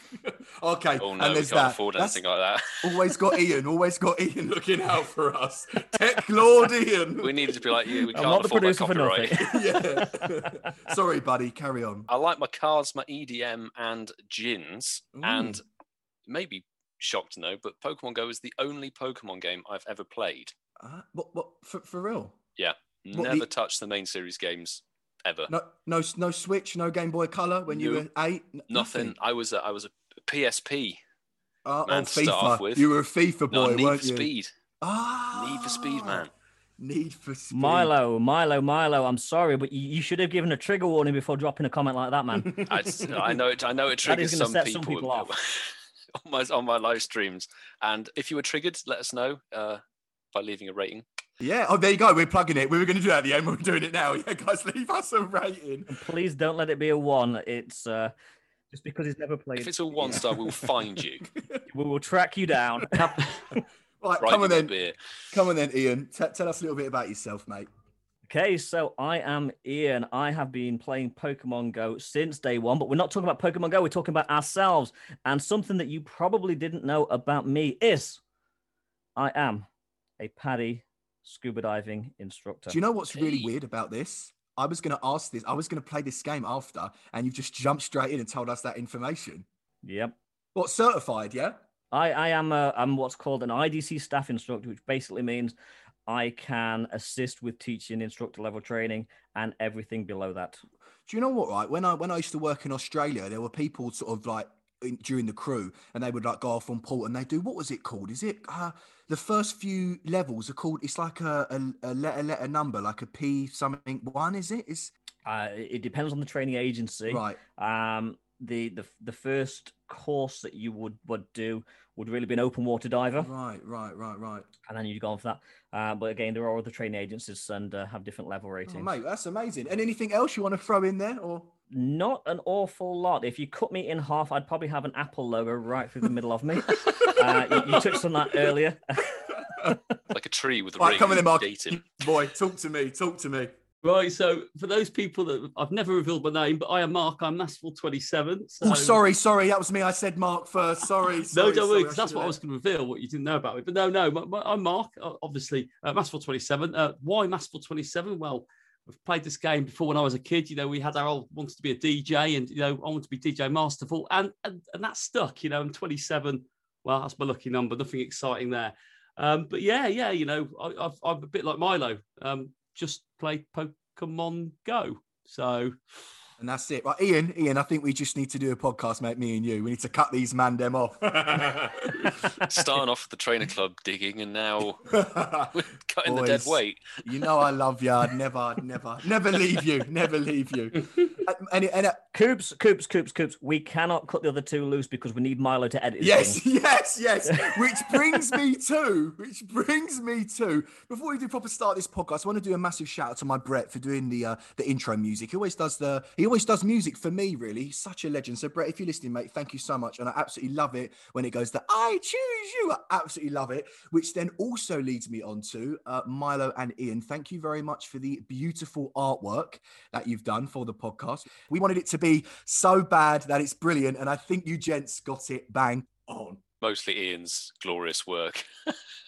okay, Oh and no, we there's can't that. afford That's anything like that. always got Ian. Always got Ian looking out for us. Tech Lord Ian. We needed to be like you. We I'm can't not the afford that producer for copyright. nothing. yeah. Sorry, buddy. Carry on. I like my cars, my EDM, and gins. And maybe shocked to know, but Pokemon Go is the only Pokemon game I've ever played. Uh, what? What? For, for real? What, Never the- touched the main series games ever. No, no, no Switch. No Game Boy Color when you No. were eight. n- Nothing. I was a, I was a PSP. Uh, man to start off FIFA. with. You were a FIFA No, boy, Need weren't for you? Speed. Ah, Need for Speed, man. Need for Speed. Milo, Milo, Milo, I'm sorry, but you, you should have given a trigger warning before dropping a comment like that, man. I, I know it. I know it That is triggers gonna some set people, some people off. on my on my live streams. And if you were triggered, let us know uh, by leaving a rating. Yeah. Oh, there you go. We're plugging it. We were going to do that at the end. We're doing it now. Yeah, guys, leave us a rating. And please don't let it be a one. It's uh, just because he's never played. If it's a one star, we'll find you. we will track you down. Right, Right, come on then. beer. Come on then, Ian. T- tell us a little bit about yourself, mate. Okay, so I am Ian. I have been playing Pokemon Go since day one, but we're not talking about Pokemon Go. We're talking about ourselves. And something that you probably didn't know about me is I am a PADI scuba diving instructor. Do you know what's really Hey. weird about this? I was going to ask this. I was going to play this game after, and you've just jumped straight in and told us that information. Yep. What certified? Yeah. I, I am a, I'm what's called an IDC staff instructor, which basically means I can assist with teaching instructor level training and everything below that. Do you know what? Right when I when I used to work in Australia, there were people sort of like in, during the crew, and they would like go off on port, and they do what was it called? Is it uh, the first few levels are called? It's like a, a, a letter letter number, like a P something one. Is it? Is Uh, it depends on the training agency. right. Um, the, the the first course that you would would do would really be an open water diver, Right, right, right, right. and then you'd go on for that. Uh, but again, there are other training agencies and uh, have different level ratings. Oh, mate, that's amazing. And anything else you want to throw in there, or Not an awful lot. If you cut me in half, I'd probably have an Apple logo right through the middle of me. uh, you, you touched on that earlier. Like a tree with a right? ring. Come in, then, Mark. gated. Boy, talk to me. Talk to me. right, so for those people that I've never revealed my name, but I am Mark. I'm Masterful27. So... Oh, sorry, sorry. That was me. I said Mark first. Sorry. No, sorry, don't worry, because that's what I was going to reveal, what you didn't know about me. But no, no, my- my- I'm Mark, uh, obviously, uh, Masterful27. Uh, why Masterful27? Well, I've played this game before when I was a kid. You know, we had our old wanted to be a DJ, and you know, I wanted to be DJ Masterful, and and, and that stuck. You know, I'm 27. Well, that's my lucky number. Nothing exciting there. Um, but yeah, yeah, you know, I, I'm a bit like Milo. Um, just play Pokemon Go. So And that's it. Right, Ian, Ian, I think we just need to do a podcast, mate, me and you. We need to cut these man them off. Starting off the trainer club digging, and now we're cutting the dead weight. you know I love you. I'd never, never, never leave you. Never leave you. And, and, uh, Coops, Coops, Coops, Coops. We cannot cut the other two loose because we need Milo to edit. yes, thing. yes, yes. Which brings me to, which brings me to, before we do proper start this podcast, I want to do a massive shout out to my Brett for doing the uh, the intro music. He always does the, he he always does music for me, really. He's such a legend. So, Brett, if you're listening, mate, thank you so much. And I absolutely love it when it goes to I choose you. I absolutely love it. Which then also leads me on to uh, Milo and Ian. Thank you very much for the beautiful artwork that you've done for the podcast. We wanted it to be so bad that it's brilliant. And I think you gents got it bang on. Mostly Ian's glorious work.